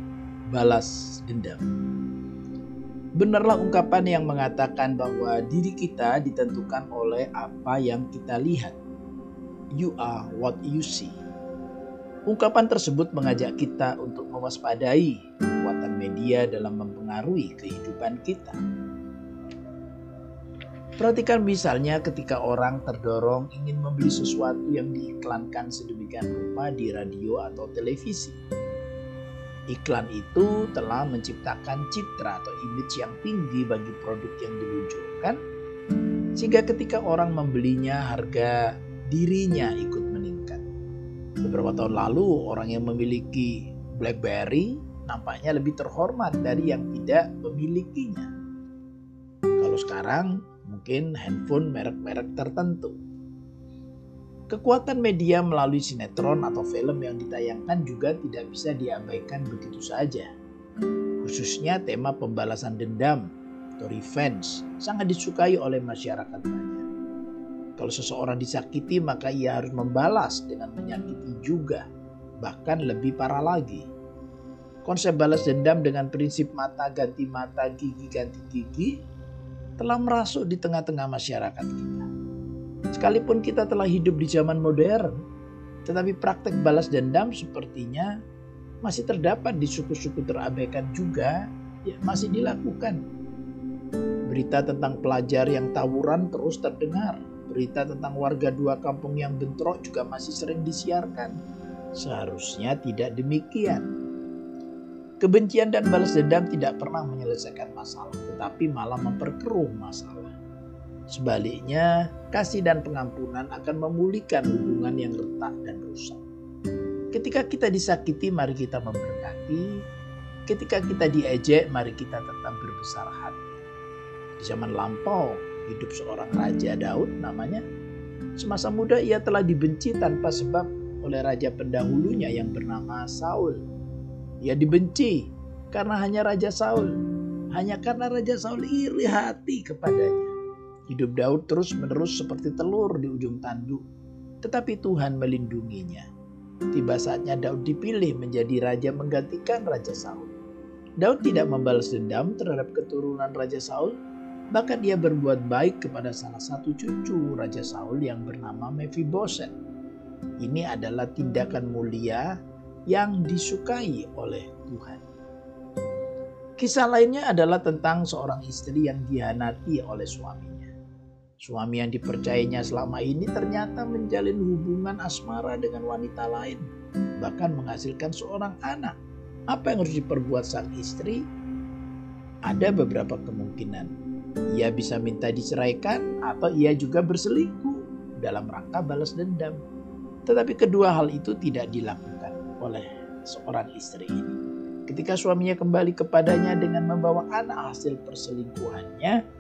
Balas Dendam Benarlah ungkapan yang mengatakan bahwa diri kita ditentukan oleh apa yang kita lihat. You are what you see. Ungkapan tersebut mengajak kita untuk mewaspadai kekuatan media dalam mempengaruhi kehidupan kita. Perhatikan misalnya ketika orang terdorong ingin membeli sesuatu yang diiklankan sedemikian rupa di radio atau televisi. Iklan itu telah menciptakan citra atau image yang tinggi bagi produk yang diluncurkan, sehingga ketika orang membelinya harga dirinya ikut meningkat. Beberapa tahun lalu orang yang memiliki BlackBerry nampaknya lebih terhormat dari yang tidak memilikinya. Kalau sekarang mungkin handphone merek-merek tertentu. Kekuatan media melalui sinetron atau film yang ditayangkan juga tidak bisa diabaikan begitu saja. Khususnya tema pembalasan dendam atau revenge sangat disukai oleh masyarakat banyak. Kalau seseorang disakiti maka ia harus membalas dengan menyakiti juga, bahkan lebih parah lagi. Konsep balas dendam dengan prinsip mata ganti mata, gigi ganti gigi telah merasuk di tengah-tengah masyarakat kita. Sekalipun kita telah hidup di zaman modern, tetapi praktek balas dendam sepertinya masih terdapat di suku-suku terabaikan juga, ya masih dilakukan. Berita tentang pelajar yang tawuran terus terdengar. Berita tentang warga dua kampung yang bentrok juga masih sering disiarkan. Seharusnya tidak demikian. Kebencian dan balas dendam tidak pernah menyelesaikan masalah, tetapi malah memperkeruh masalah. Sebaliknya, kasih dan pengampunan akan memulihkan hubungan yang retak dan rusak. Ketika kita disakiti, mari kita memberkati. Ketika kita diejek, mari kita tetap berbesar hati. Di zaman lampau, hidup seorang raja Daud namanya. Semasa muda ia telah dibenci tanpa sebab oleh raja pendahulunya yang bernama Saul ia dibenci karena hanya Raja Saul. Hanya karena Raja Saul iri hati kepadanya. Hidup Daud terus menerus seperti telur di ujung tanduk. Tetapi Tuhan melindunginya. Tiba saatnya Daud dipilih menjadi raja menggantikan Raja Saul. Daud tidak membalas dendam terhadap keturunan Raja Saul, bahkan dia berbuat baik kepada salah satu cucu Raja Saul yang bernama Mephiboset. Ini adalah tindakan mulia yang disukai oleh Tuhan. Kisah lainnya adalah tentang seorang istri yang dihanati oleh suaminya. Suami yang dipercayainya selama ini ternyata menjalin hubungan asmara dengan wanita lain, bahkan menghasilkan seorang anak. Apa yang harus diperbuat sang istri? Ada beberapa kemungkinan. Ia bisa minta diceraikan atau ia juga berselingkuh dalam rangka balas dendam. Tetapi kedua hal itu tidak dilakukan oleh seorang istri ini. Ketika suaminya kembali kepadanya dengan membawa anak hasil perselingkuhannya,